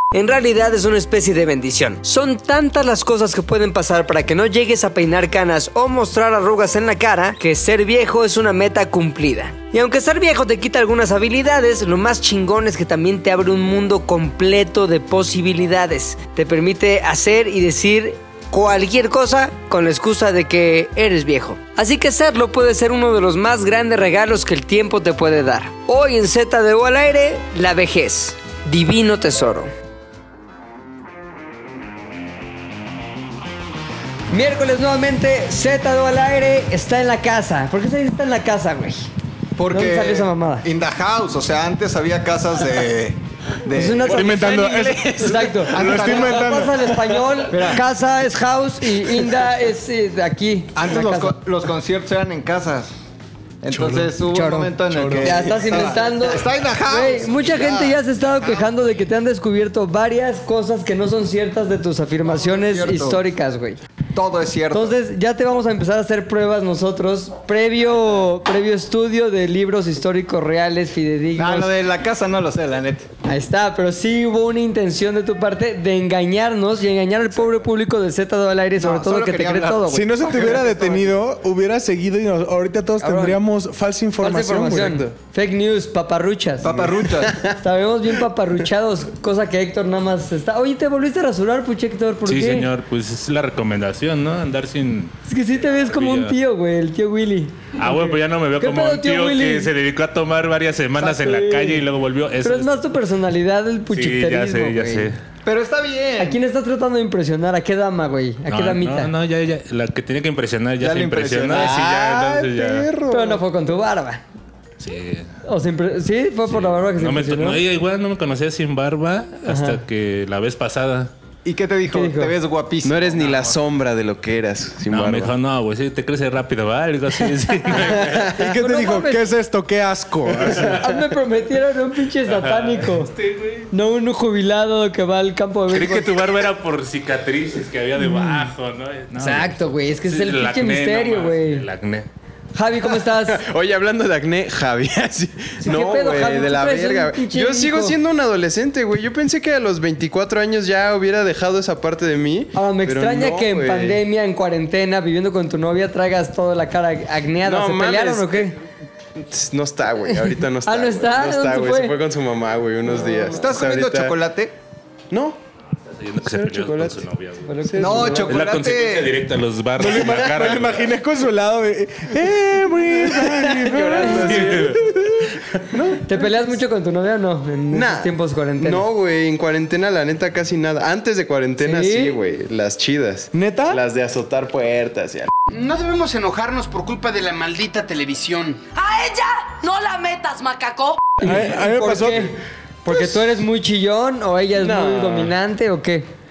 en realidad es una especie de bendición. Son tantas las cosas que pueden pasar para que no llegues a peinar canas o mostrar arrugas en la cara que ser viejo es una meta cumplida. Y aunque ser viejo te quita algunas habilidades, lo más chingón es que también te abre un mundo completo de posibilidades. Te permite hacer y decir cualquier cosa con la excusa de que eres viejo. Así que serlo puede ser uno de los más grandes regalos que el tiempo te puede dar. Hoy en Z de O al aire, la vejez, divino tesoro. Miércoles nuevamente, Z de O al aire está en la casa. ¿Por qué se dice está en la casa, güey? Eh, Porque. ¿Dónde salió esa mamada? In the house. O sea, antes había casas de. de- Es una Estoy inventando. es- Exacto. Lo estoy inventando. Pasa al español, casa es house y Inda es eh, de aquí. Antes La los, casa. co- los conciertos eran en casas. Entonces hubo Choro. un momento en el que. Ya estás estaba- inventando. Está in the house. Güey, mucha gente ya se ha estado quejando de que te han descubierto varias cosas que no son ciertas de tus afirmaciones Cierto. históricas, güey. Todo es cierto. Entonces, ya te vamos a empezar a hacer pruebas nosotros, previo, previo estudio de libros históricos reales, fidedignos. Ah, lo de la casa no lo sé, la neta. Ahí está, pero sí hubo una intención de tu parte de engañarnos y engañar al pobre público de Z al aire, sobre No, todo solo que te quería cree hablar. todo, güey. Si no se te hubiera detenido, hubiera seguido y nos- ahorita todos Cabrón. tendríamos falsa Falsa información. güey. información. Fake news, paparruchas. Paparruchas. Estábamos bien paparruchados, cosa que Héctor nada más está. Oye, te volviste a rasurar, puche Héctor, ¿por Sí, qué? señor, pues es la recomendación, ¿no? Andar sin. Es que sí te ves como un Ya. tío, güey, el tío Willy. Ah, bueno, pues ya no me veo ¿Qué como pedo, un tío tío Willy? que se dedicó a tomar varias semanas en la calle y luego volvió. Es- Pero es más tu personalidad el Sí, ya puchicterismo, sé, ya güey. sé. Pero está bien. ¿A quién estás tratando de impresionar? ¿A qué dama, güey? ¿A qué no, damita? no, no, ya, ya. La que tenía que impresionar ya, Ya se le impresionó. impresionó. sí, ya, Ah, ¡Ay, entonces ya. perro! Pero no fue con tu barba. Sí. O se impre- Sí, fue por la barba que se No me, impresionó. no, ella igual no me conocía sin barba hasta que la vez pasada. ¿Y qué te dijo? ¿Qué dijo? Te ves guapísimo. No eres ni la sombra de lo que eras, sin No, me barba. dijo, no, güey, sí, te crece rápido, ¿va? Algo así. sí. ¿Y qué te No dijo? mames. ¿Qué es esto? ¡Qué asco! Así. Ah, A mí me prometieron un pinche satánico. No un jubilado que va al campo de Creí béisbol. que tu barba era por cicatrices que había debajo, ¿no? No, Exacto, güey, es que ese es el Sí, pinche acné, misterio, no más, güey. El acné. Javi, ¿cómo estás? Oye, hablando de acné, Javi, así. Sí, No, ¿qué pedo, Javi? güey, Tú de la pareces un verga. pinche Yo sigo hijo. siendo un adolescente, güey. Yo pensé que a los 24 años ya hubiera dejado esa parte de mí. Ahora, Ah, me pero extraña no, que en güey. pandemia, en cuarentena, viviendo con tu novia, traigas toda la cara acneada. No ¿Se pelearon mames. o qué? Tss, No está, güey. Ahorita no está. Ah, ¿no güey. está? No ¿Dónde está, se güey. fue? Se fue con su mamá, güey, unos días. ¿Estás Hasta comiendo ahorita- chocolate? No. Yendo que se Cero peleó chocolate. Con su novia, No, güey. Es la consecuencia chocolate. directa a los barros en la cara. Me lo güey. imaginé con su lado de... "Eh, "Everybody hurts". ¿Te peleas mucho con tu novia o no? En Nah. esos tiempos cuarentena. No, güey. En cuarentena, la neta, casi nada. Antes de cuarentena, ¿Sí? sí, güey. Las chidas. ¿Neta? Las de azotar puertas y a No debemos enojarnos por culpa de la maldita televisión. ¡A ella! ¡No la metas, macaco! A mí- a mí me ¿Por pasó... qué? ¿Porque tú eres muy chillón o ella es No. muy dominante o qué?